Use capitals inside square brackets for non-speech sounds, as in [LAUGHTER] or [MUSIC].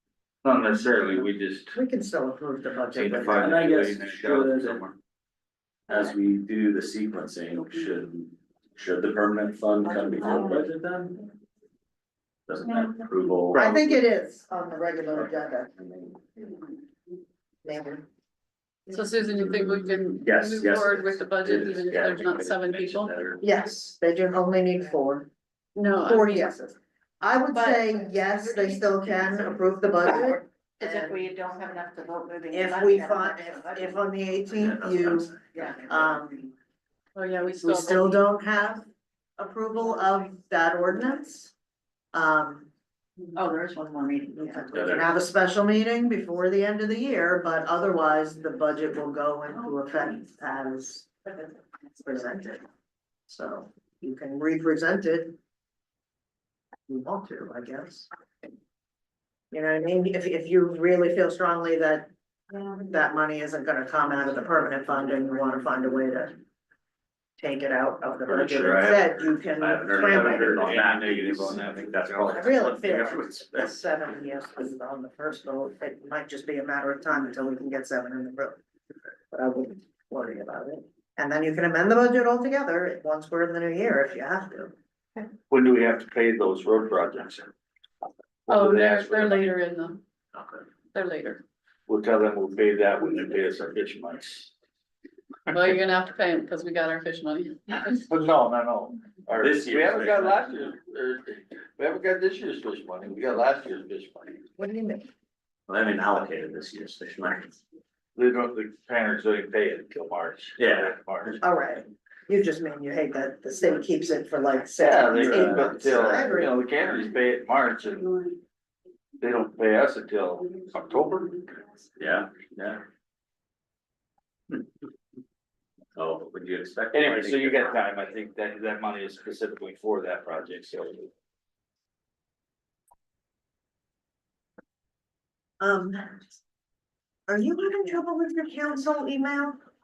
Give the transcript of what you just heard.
Not necessarily, we just We can still approve the take budget. the with five. that. And I guess million and shove it should- somewhere. As we do the sequencing, should, should the permanent fund come before the budget then? Doesn't that approval? I think it is on the regular agenda. Maybe. So Susan, you think we can Yes, move yes. forward with the budget It is, even if yeah, I there's think not it's seven mentioned people? there. Yes, they do only need four, No. four yeses. I would But- say, yes, they still can approve the budget. As if we don't have enough to vote moving. the If money we out of find, the if, budget. if on the Yeah, eighteenth that's what I'm you, saying. Yeah. um, Oh, yeah, we still. we still don't have approval of that ordinance. Um, Oh, there is one more meeting. we yeah. can have a special meeting before the end of the year, but otherwise the budget will go into effect as presented. So you can re-present it. if You want to, I guess. You know what I mean? If, if you really feel strongly that that money isn't gonna come out of the permanent fund and you wanna find a way to. Take it out of the Pretty budget sure I instead, you can. I haven't heard, I haven't heard on that, maybe it's on that, I think that's probably. I really feel Everyone's- the seven yes is on the first vote, it might just be a matter of time until we can get seven in the room. But I wouldn't worry about it, and then you can amend the budget altogether once we're in the new year if you have to. When do we have to pay those road projects? Oh, They they're, ask for they're it. later in the, Okay. they're later. We'll tell them we'll pay that when they pay us our fish months. Well, you're gonna have to pay them because we got our fish money. But [LAUGHS] no, no, no. Our- This We year's haven't got fish last money. year's, or, we haven't got this year's fish money, we got last year's fish money. What do you mean? Well, I haven't allocated this year's fish money. They don't, the parents don't pay it until March. Yeah. March. All right, you just mean you hate that the state keeps it for like Yeah, seven, they eight keep it months. till, I you agree. know, the canneries pay it in March and they don't pay us until October. Yeah, yeah. Oh, what would you expect? Anyway, so you got time, I think that that money is specifically for that project, so. Um. Are you having trouble with your council email?